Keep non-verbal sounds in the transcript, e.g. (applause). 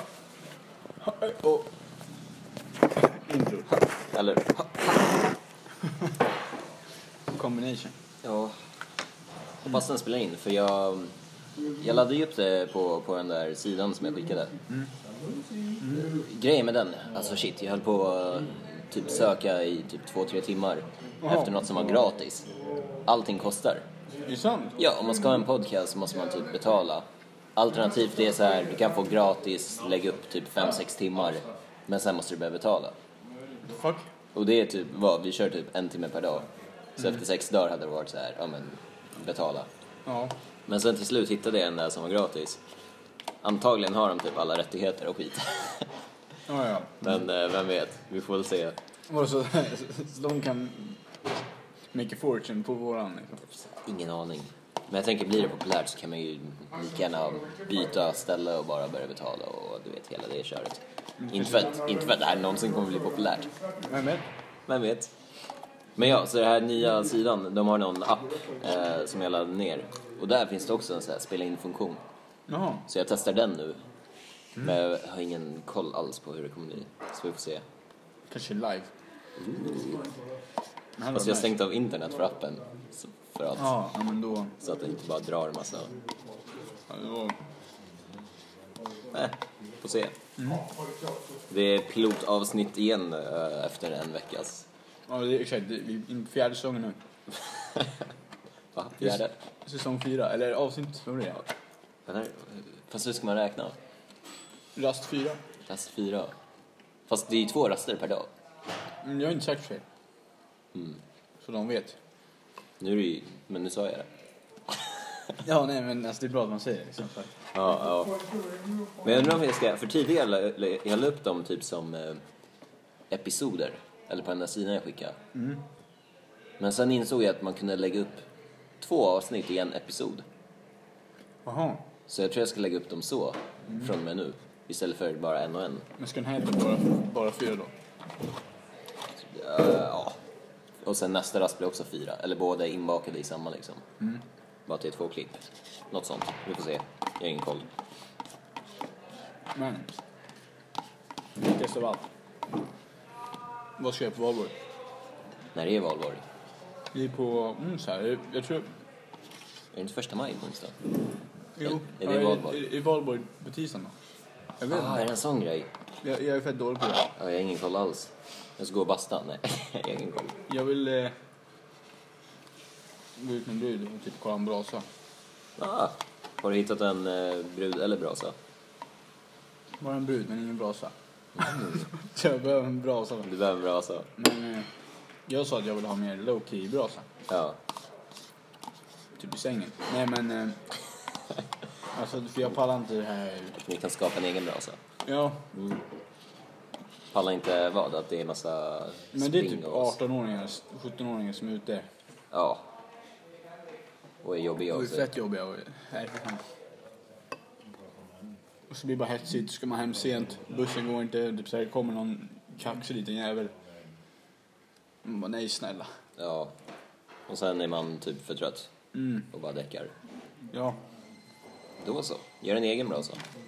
Och... Intro. Eller? Combination. Ja. Hoppas den spelar in, för jag, jag laddade ju upp det på, på den där sidan som jag skickade. Mm. Grejen med den, alltså shit, jag höll på att typ söka i typ två, tre timmar efter något som var gratis. Allting kostar. Är det sant? Ja, om man ska ha en podcast så måste man typ betala. Alternativt det är så här, du kan få gratis, lägg upp typ 5-6 timmar, men sen måste du börja betala. Fuck. Och det är typ vad, vi kör typ en timme per dag. Så efter sex dagar hade det varit så här, ja men betala. Ja. Men sen till slut hittade jag en där som var gratis. Antagligen har de typ alla rättigheter och skit. (laughs) Ja, ja. Men eh, vem vet, vi får väl se. Vadå så, (laughs) så de kan make a fortune på våran liksom. Ingen aning. Men jag tänker blir det populärt så kan man ju lika gärna byta ställe och bara börja betala och du vet hela det köret. Inte för att, inte för att det här någonsin kommer bli populärt. Vem vet? Vem vet? Men ja, så den här nya sidan, de har någon app eh, som jag laddade ner. Och där finns det också en sån här spela in-funktion. Jaha. Så jag testar den nu. Men jag har ingen koll alls på hur det kommer bli. Så vi får se. Kanske live. Fast Det hade varit jag har nice. stängt av internet för appen. så- För allt. Ja, ja, men då... Så att det inte bara drar en massa... Ja, det var... Nej, får se. Det är pilotavsnitt igen eh, efter en veckas... Ja, det är exakt. Det- Vi är in på fjärde säsongen nu. Va? Fjärde? Säsong fyra. Eller avsnitt, vad var det? Den här- Fast hur ska man räkna? Rast fyra. Rast fyra. Fast det är ju två raster per dag. Mm, Jag har inte sagt fel. Mm. Så de vet. Nu är det ju... Men nu sa jag det. Ja, nej men alltså det är bra att man säger det liksom. för att- Ja, ja. Men jag undrar om jag ska... För tidigare la- la- jag la upp dem typ som eh, episoder. Eller på den där sidan jag skickade. Men sen insåg jag att man kunde lägga upp två avsnitt i en episod. Jaha. Så jag tror jag ska lägga upp dem så Mm. från och med nu. Istället för bara en och en. Men ska den här heta bara, bara fyra då? Eh, ja. Och sen nästa rast blir också fyra. Eller båda är inbakade i samma liksom. Mm. Bara att det är två klipp. Något sånt. Vi får se. Jag har ingen koll. Men. Viktigast av allt. Vad ska jag på valborg? När är valborg? Vi är på onsdag. Jag, jag tror... Är det inte första maj på onsdag? Jo. Är det Ja, valborg? Är, är valborg på tisdagen då? Jag vet Ah, är inte. det en sån grej? Jag, jag är fett dålig på det. Ja, jag har ingen koll alls. Jag ska gå och basta. Nej, (laughs) jag har ingen koll. Jag vill... Eh, gå ut med en brud och typ kolla en brasa. Ah, har du hittat en eh, brud eller brasa? Bara en brud men ingen (laughs) brasa. Så jag behöver en brasa. Du behöver en brasa. Men eh, jag sa att jag ville ha mer low key brasa. Ja. Typ i sängen. Nej men... (laughs) Eh, alltså för jag pallar inte det här... Ni kan skapa en egen brasa. Ja, Pallar inte vad? Att det är massa men det är spring typ och- 18-åringar, 17-åringar som är ute. Ja. Och är jobbiga De är också. fett jobbiga och här för fan. Och så blir det bara hetsigt, så ska man hem sent, bussen går inte, typ så här kommer någon kaxig liten jävel. Man bara, nej snälla. Ja. Och sen är man typ för trött. Mm. Och bara däckar. Ja, Då så. Gör en egen brasa.